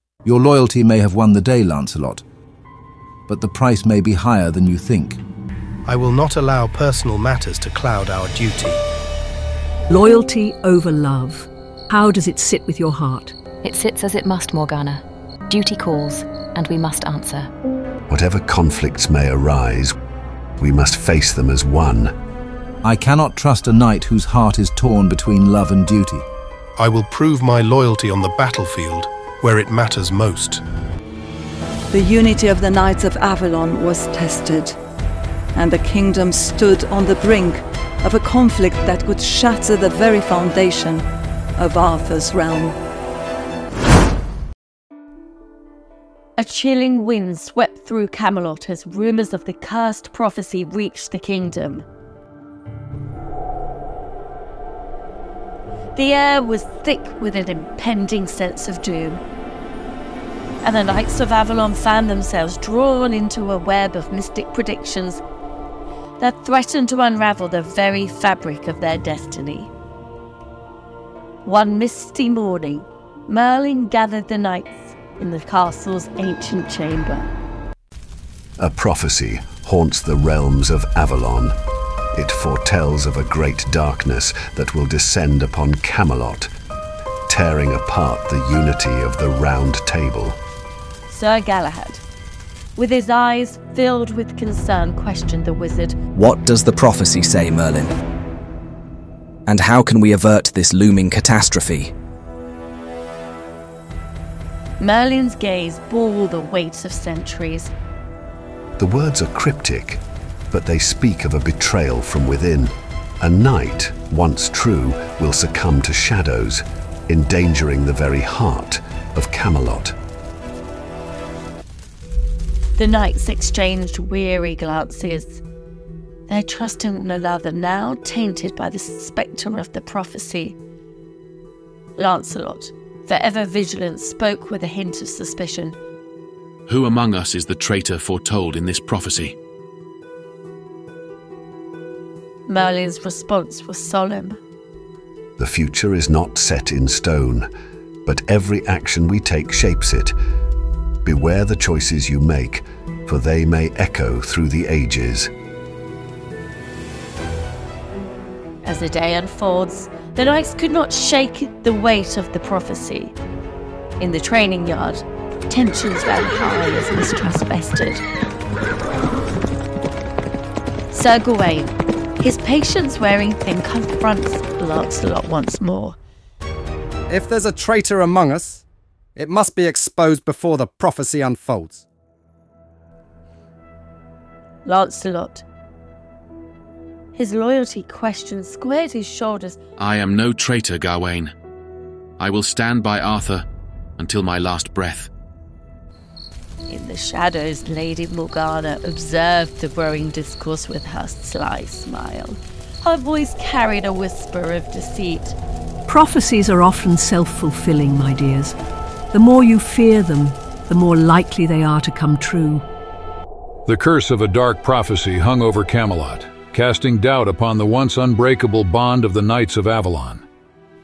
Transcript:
Your loyalty may have won the day, Lancelot, but the price may be higher than you think. I will not allow personal matters to cloud our duty. Loyalty over love. How does it sit with your heart? It sits as it must, Morgana. Duty calls, and we must answer. Whatever conflicts may arise, we must face them as one. I cannot trust a knight whose heart is torn between love and duty. I will prove my loyalty on the battlefield, where it matters most. The unity of the Knights of Avalon was tested, and the kingdom stood on the brink of a conflict that could shatter the very foundation of Arthur's realm. A chilling wind swept through Camelot as rumors of the cursed prophecy reached the kingdom. The air was thick with an impending sense of doom. And the Knights of Avalon found themselves drawn into a web of mystic predictions that threatened to unravel the very fabric of their destiny. One misty morning, Merlin gathered the knights in the castle's ancient chamber. A prophecy haunts the realms of Avalon. It foretells of a great darkness that will descend upon Camelot, tearing apart the unity of the Round Table. Sir Galahad, with his eyes filled with concern, questioned the wizard. What does the prophecy say, Merlin? And how can we avert this looming catastrophe? Merlin's gaze bore the weight of centuries. The words are cryptic, but they speak of a betrayal from within. A knight, once true, will succumb to shadows, endangering the very heart of Camelot. The knights exchanged weary glances. Their trust in one another now tainted by the spectre of the prophecy. Lancelot, forever vigilant, spoke with a hint of suspicion. Who among us is the traitor foretold in this prophecy? Merlin's response was solemn. The future is not set in stone, but every action we take shapes it. Beware the choices you make, for they may echo through the ages. As the day unfolds, the knights could not shake the weight of the prophecy. In the training yard, tensions ran high as mistrust festered. Sir Gawain, his patience wearing thin, confronts Lancelot once more. If there's a traitor among us, it must be exposed before the prophecy unfolds. Lancelot, his loyalty question squared his shoulders. I am no traitor, Gawain. I will stand by Arthur until my last breath. In the shadows, Lady Morgana observed the growing discourse with her sly smile. Her voice carried a whisper of deceit. Prophecies are often self fulfilling, my dears. The more you fear them, the more likely they are to come true. The curse of a dark prophecy hung over Camelot, casting doubt upon the once unbreakable bond of the Knights of Avalon.